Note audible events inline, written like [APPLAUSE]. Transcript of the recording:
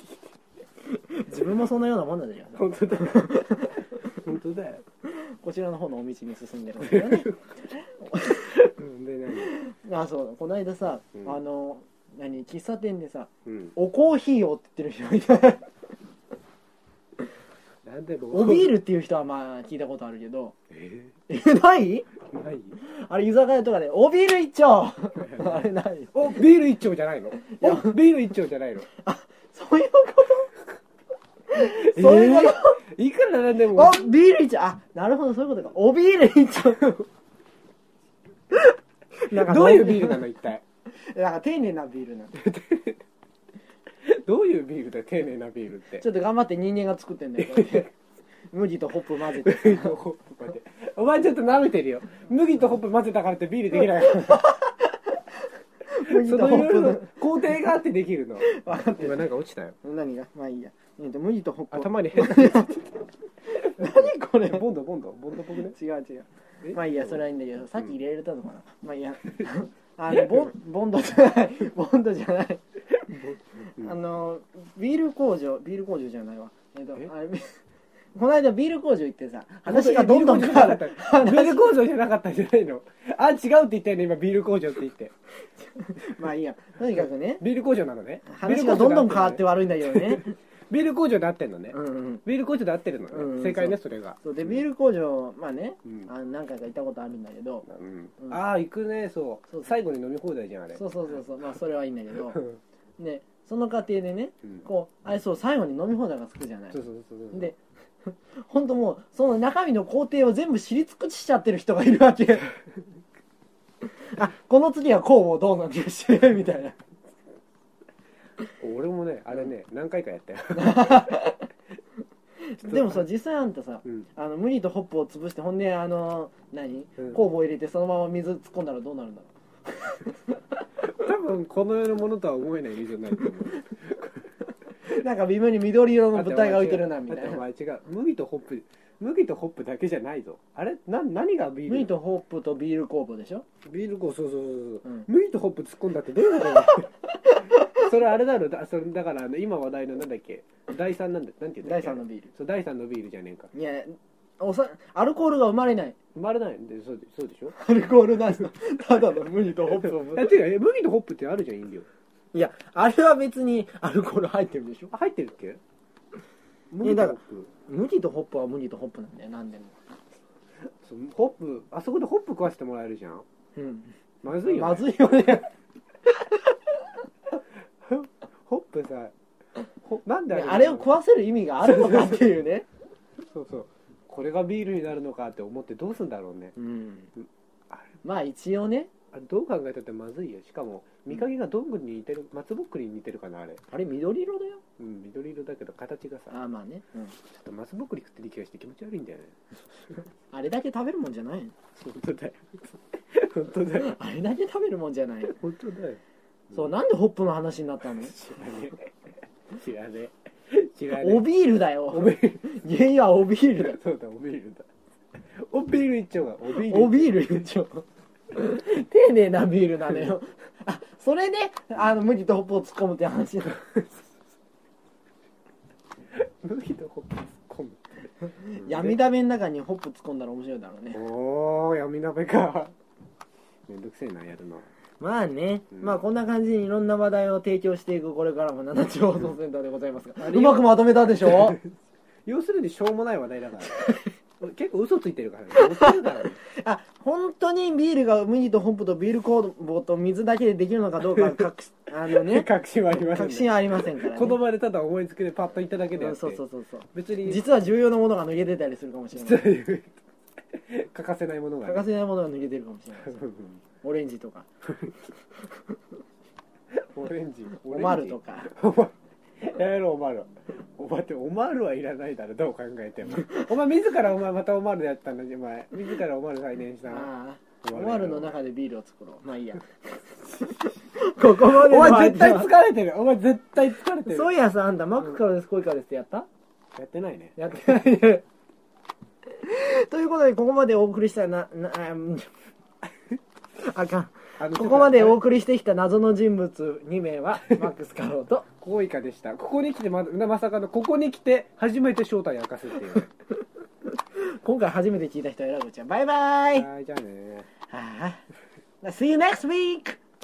自分もそのようなもんなんだよ [LAUGHS] 本当だ [LAUGHS] よ本当だよ、こちらの方のお道に進んでる方 [LAUGHS] がねうん、で何あそうこの間さ、うんあの何喫茶店でさうん「おコーヒーを」って言ってる人がいたなんで僕おビールルっていう人はまあ聞いたことあるけど [LAUGHS] ええないー、ないあれ居酒屋とかで「おビール [LAUGHS] 一丁」あれないおビール一丁じゃないのおビール一丁じゃないのそういうことそういうこえと、ーいくらなんでもおビール一丁あなるほどそういうことかおビール一丁 [LAUGHS] なんかどういうビールなの一体なんか丁寧なビールなんでどういうビールだよ丁寧なビールってちょっと頑張って人間が作ってんだよこうや [LAUGHS] って麦とホップ混ぜて麦とホップ混ぜてお前ちょっと舐めてるよ麦とホップ混ぜたからってビールできないから [LAUGHS] 麦そとのホいろいップろのの工程があってできるの分かってる今なんか落ちたよ何がまあいいや、えー、と麦とホップ頭に変な何何これ [LAUGHS] ボンドボンドボンドっぽくね違う違うえまあいいやそれはいいんだけどさっき入れられたのかな、ま [LAUGHS] あいいやあのボンボンドじゃない [LAUGHS] ボンドじゃないあのビール工場ビール工場じゃないわえっ、とえあれビ [LAUGHS] この間ビール工場行ってさ話がどんどんビ変わるール工場じゃなかったビール工場じゃなかったんじゃないのあ違うって言ったよね今ビール工場って言ってまあいいやとにかくねビール工場なのね話がどんどん変わっては悪いんだけどねビール工場で合ってんのねうんうんビール工場で合ってるのね、うんうん正解ねそれがそうでビール工場まあね、うんあの何回か行ったことあるんだけどうんうんああ行くねそうそう最後に飲み放題じゃんあれそうそうそうそうまあそれはいいんだけどうんねその過程でねうんこうあれそう最後に飲み放題がつくじゃないそうそうそうそうで本当もうその中身の工程を全部知り尽くしちゃってる人がいるわけあこの次はこうをどうなんてしてみたいな俺もねあれね何回かやったよでもさ実際あんたさうんあの麦とホップを潰してほんであの何うん酵母入れてそのまま水突っ込んだらどうなるんだろ多分この世のものとは思えない水になると思ううなんか微妙に緑色の物体が浮いてるなみただっいておな前違う麦とホップ麦とホップだけじゃないぞあれな何がビール麦とホップとビール酵母でしょビールこうそうそうそうそう、うん麦とホップ突っ込んだってどういうことだ [LAUGHS] それあれだろだそれだからあの今話題のなんだっけ第三なんだなんていうんだっ第け3のビールそう第三のビールじゃねえかいやおさアルコールが生まれない生まれないんでそうでそうでしょアルコールなしのた [LAUGHS] だの麦とホップをえていうかえ麦とホップってあるじゃん飲料いやあれは別にアルコール入ってるでしょあ入ってるっけえ麦とだホかッらプ麦とホップは麦とホップなんだよ何でもそうホップあそこでホップ食わせてもらえるじゃんうんまずいよ、ね、まずい [LAUGHS] よねホップさほなんであれあれを食わせる意味があるのかっていうねそうそうこれがビールになるのかって思ってどうすんだろうねうんあれまあ一応ねあれどう考えたってまずいよしかも見かけがどんぐりに似てる松ぼっくりに似てるかなあれあれ緑色だようん緑色だけど形がさあまあね、うん、ちょっと松ぼっくり食ってる気がして気持ち悪いんだよねあれだけ食べるもんじゃない [LAUGHS] 本当だよ本当だよあれだけ食べるもんじゃない本当だよそうなんでホップの話になったの知らねえ知らねえ知らねえおビールだおよビー原因はおビールだよルそうだおビールだおビールいっちゃおうがおビールおビール言っちゃう丁寧なビールなのよあそれであの麦とホップを突っ込むって話麦とホップ突っ込む闇鍋の中にホップ突っ込んだら面白いだろうねおお闇鍋かめんどくせえなやるのまあね、うんまあこんな感じにいろんな話題を提供していくこれからも七地放送センターでございますがうまくまとめたでし [LAUGHS] ょ要するにしょうもない話題だから [LAUGHS] 結構嘘ついてるからね嘘ついてるからねあ本当にビールが麦とホップとビール酵母と水だけでできるのかどうか [LAUGHS] は確あのね確信はありません、確信ね、ありませんから、ね、言葉でただ思いつきでパッと言っただけであうっんてそうそうそうそう別に実は重要なものが抜けてたりするかもしれな [LAUGHS] い実は言う欠かせないものが欠かせないものが抜けてるかも [LAUGHS] しれないですうんオレンジとかオレンジオレン [LAUGHS] オジマルとかお前やめろおまるお前っておまるはいらないだろどう考えても [LAUGHS] お前自らお前またおまるやったんだお前自らおまる再燃したなあ [LAUGHS] オマあオルマルの中でビールを作ろうまあいいや [LAUGHS] ここまでおの前絶対相手は疲れてるお前絶対疲れてるそういやさあんたマックからです恋からですってやったやってないねやってないねということでここまでお送りしたななあうんあかんあのここまでおこ送りしてきた謎の人物2名はマックスカローとこ以下でしたここに来てままさかのここに来て初めて正体を明かすっていう今回初めて聞いた人はえらこちゃんバイバイはいじゃあねはあ See you next week!